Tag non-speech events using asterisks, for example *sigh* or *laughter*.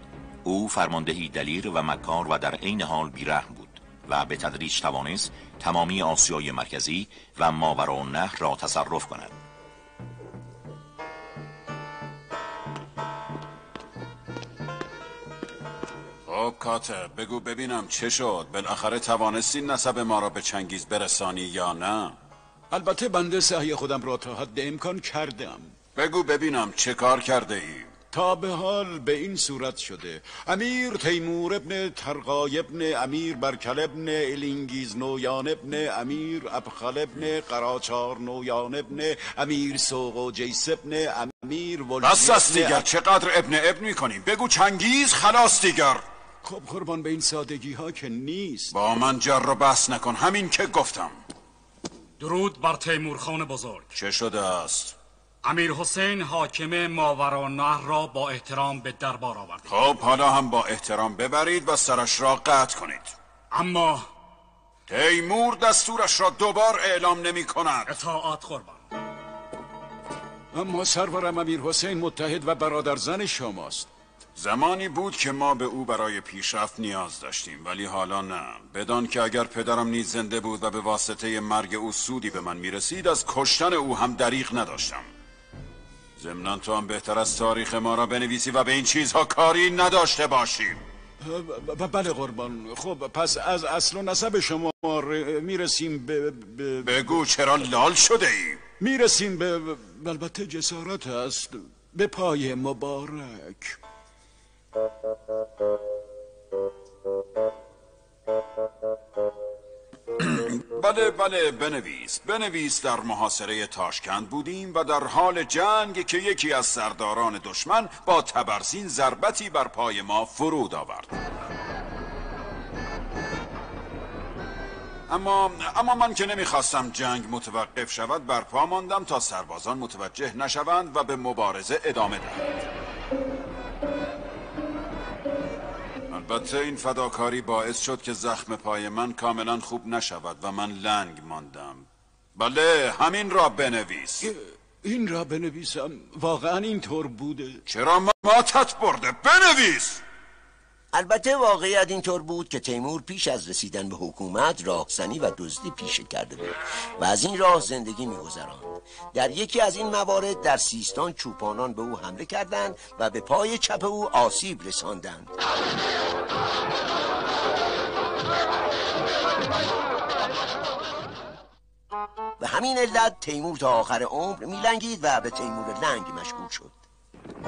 او فرماندهی دلیر و مکار و در عین حال بیرحم بود و به تدریج توانست تمامی آسیای مرکزی و ماورا نهر را تصرف کند. خب کاتب بگو ببینم چه شد؟ بالاخره توانستی نسب ما را به چنگیز برسانی یا نه؟ البته بنده سعی خودم را تا حد امکان کردم. بگو ببینم چه کار کرده ای؟ تا به حال به این صورت شده. امیر تیمور ابن ترقای ابن امیر برکل ابن الینگیز نویان ابن امیر ابخل ابن قراچار نویان ابن امیر سوق و جیس ابن امیر بس است دیگر. چقدر ابن ابن می‌کنیم؟ بگو چنگیز خلاص دیگر. خب قربان به این سادگی ها که نیست. با من جر رو بحث نکن. همین که گفتم. درود بر تیمور خان بزرگ. چه شده است؟ امیر حسین حاکم ماورا نهر را با احترام به دربار آورد خب حالا هم با احترام ببرید و سرش را قطع کنید. اما تیمور دستورش را دوبار اعلام نمی کند. اطاعت قربان. اما سرورم امیر حسین متحد و برادر زن شماست. زمانی بود که ما به او برای پیشرفت نیاز داشتیم ولی حالا نه. بدان که اگر پدرم نیز زنده بود و به واسطه مرگ او سودی به من می‌رسید از کشتن او هم دریغ نداشتم. ضمنا تو هم بهتر از تاریخ ما را بنویسی و به این چیزها کاری نداشته باشیم. بله قربان. خب پس از اصل و نسب شما می‌رسیم به, به... بگو چرا لال شده ای؟ می‌رسیم به البته جسارت است. به پای مبارک. *coughs* بله بله بنویس. بنویس در محاصره تاشکند بودیم و در حال جنگ که یکی از سرداران دشمن با تبرزین ضربتی بر پای ما فرود آورد. اما اما من که نمی‌خواستم جنگ متوقف شود بر پا ماندم تا سربازان متوجه نشوند و به مبارزه ادامه دهند. البته این فداکاری باعث شد که زخم پای من کاملا خوب نشود و من لنگ ماندم. بله همین را بنویس. این را بنویسم. واقعا اینطور بوده. چرا ماتت برده؟ بنویس! البته واقعیت اینطور بود که تیمور پیش از رسیدن به حکومت راهزنی و دزدی پیشه کرده بود و از این راه زندگی میگذراند. در یکی از این موارد در سیستان چوپانان به او حمله کردند و به پای چپ او آسیب رساندند. به همین علت تیمور تا آخر عمر میلنگید و به تیمور لنگ مشغول شد.